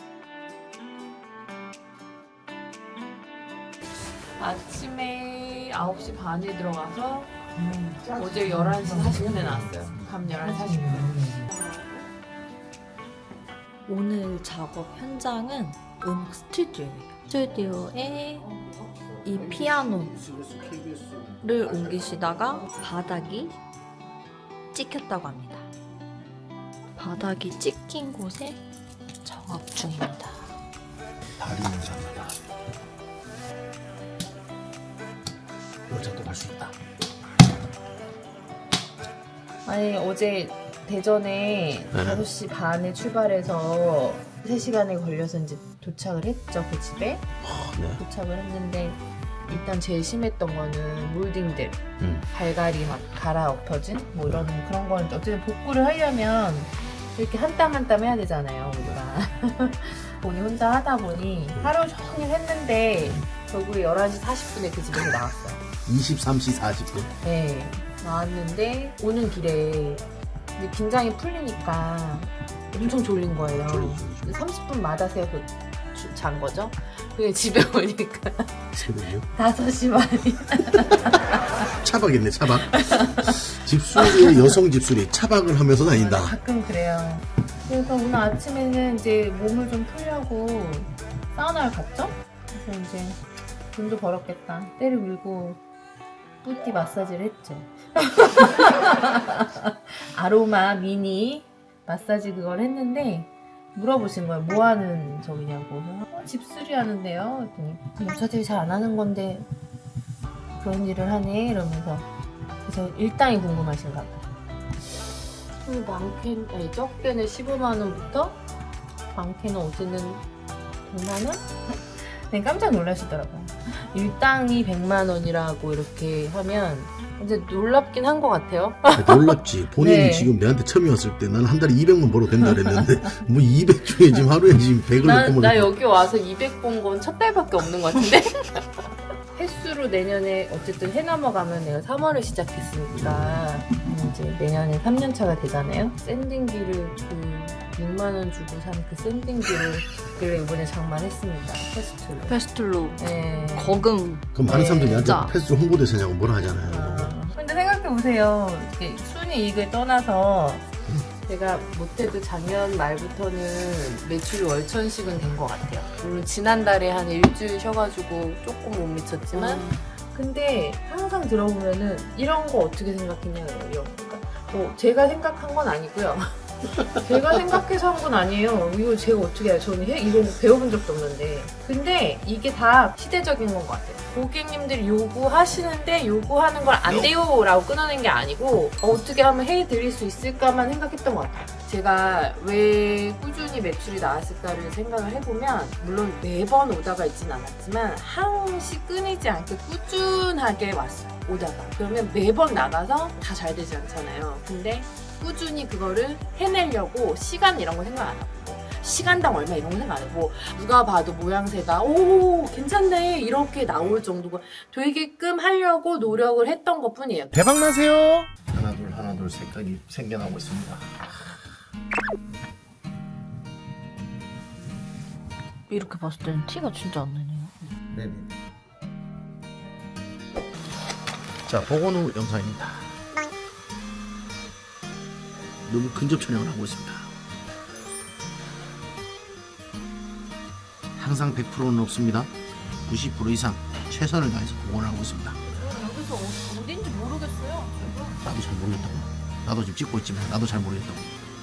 아침에 9시 반에 들어가서 어제 11시 40분에 나왔어요. 밤 11시 40분. 오늘 작업 현장은 음악 스튜디오예요. 스튜디오에 이 피아노를 옮기시다가 바닥이 찍혔다고 합니다. 바닥이 찍힌 곳에 작업 중입니다. 다리 인사입니다 여자도 갈 수 있다 아니 어제 대전에 네. 5시 반에 출발해서 3시간에 걸려서 이제 도착을 했죠 그 집에. 아, 네. 도착을 했는데 일단 제일 심했던 거는 몰딩들. 음. 발갈이 막 갈아 엎어진? 뭐 이런 그런 거는 어쨌든 복구를 하려면 이렇게 한 땀 한 땀 해야 되잖아요 우리가. 본이 혼자 하다 보니 하루 종일 했는데 결국에 11시 40분에 그 집에서 나왔어요. 23시 40분? 네. 나왔는데 오는 길에 이제 긴장이 풀리니까 엄청 졸린 거예요 졸리죠, 졸리죠. 30분마다 세워서 주- 잔 거죠 그게 집에 오니까 새벽이요? 5시 반이 차박이네 차박 집수리의 여성 집수리 차박을 하면서 다닌다 가끔 그래요. 그래서 오늘 아침에는 이제 몸을 좀 풀려고 사우나를 갔죠? 그래서 이제 돈도 벌었겠다. 때를 밀고 뿌띠 마사지를 했죠. 아로마 미니 마사지 그걸 했는데 물어보신 거예요. 뭐 하는 저기냐고. 어, 집수리 하는데요. 그랬더니 여자들이 잘 안 하는 건데 그런 일을 하네 이러면서 그래서 일당이 궁금하신가 봐요. 그 많게는 아니 적게는 15만 원부터 많게는 어제는 100만 원? 네 깜짝 놀라시더라고요. 일당이 100만 원이라고 이렇게 하면 이제 놀랍긴 한 것 같아요. 아, 놀랍지 본인이 네. 지금 내한테 처음에 왔을 때난한 달에 200만 벌어도 된다 그랬는데 뭐 200 중에 지금 하루에 지금 100을 나, 넘고 나 여기 와서 200 본 건 첫 달밖에 없는 것 같은데? 횟수로 내년에 어쨌든 해 넘어가면 내가 3월을 시작했으니까 이제 내년에 3년 차가 되잖아요. 샌딩기를 그 6만 원 주고 산 그 샌딩기를 그래 이번에 장만했습니다. 테스트로. 페스툴로 네. 거금 그럼 많은 사람들이 진짜. 나한테 패스 홍보대사냐고 뭐라 하잖아요 아, 근데 생각해 보세요. 순위 이익을 떠나서 제가 못해도 작년 말부터는 매출이 월천씩은 된 것 같아요. 물론 지난달에 한 일주일 쉬어가지고 조금 못 미쳤지만 근데 항상 들어보면은 이런 거 어떻게 생각했냐 그래요. 이런 거. 그러니까 뭐 제가 생각한 건 아니고요. 제가 생각해서 한 건 아니에요. 이거 제가 어떻게 해요? 저는 해- 이런 거 배워본 적도 없는데. 근데 이게 다 시대적인 건 것 같아요. 고객님들이 요구하시는데 요구하는 걸 안 돼요 라고 끊어낸 게 아니고 어, 어떻게 하면 해드릴 수 있을까만 생각했던 것 같아요. 제가 왜 꾸준히 매출이 나왔을까를 생각을 해보면 물론 매번 오다가 있진 않았지만 항시 끊이지 않게 꾸준하게 왔어요. 오다가. 그러면 매번 나가서 다 잘 되지 않잖아요. 근데 꾸준히 그거를 해내려고 시간 이런 거 생각 안 하고. 시간당 얼마 이런 거 생각 안 하고 누가 봐도 모양새가 오 괜찮네 이렇게 나올 정도가 되게끔 하려고 노력을 했던 것 뿐이에요. 대박 나세요! 하나 둘 하나 둘 색깔이 생겨나고 있습니다. 이렇게 봤을 때는 티가 진짜 안 나네요. 네네. 자 복원 후 영상입니다 너무 근접 촬영을 하고 있습니다 항상 100%는 없습니다 90% 이상 최선을 다해서 복원하고 있습니다 여기서 어딘지 모르겠어요. 나도 잘 모르겠다고. 나도 지금 찍고 있지만 나도 잘 모르겠다고.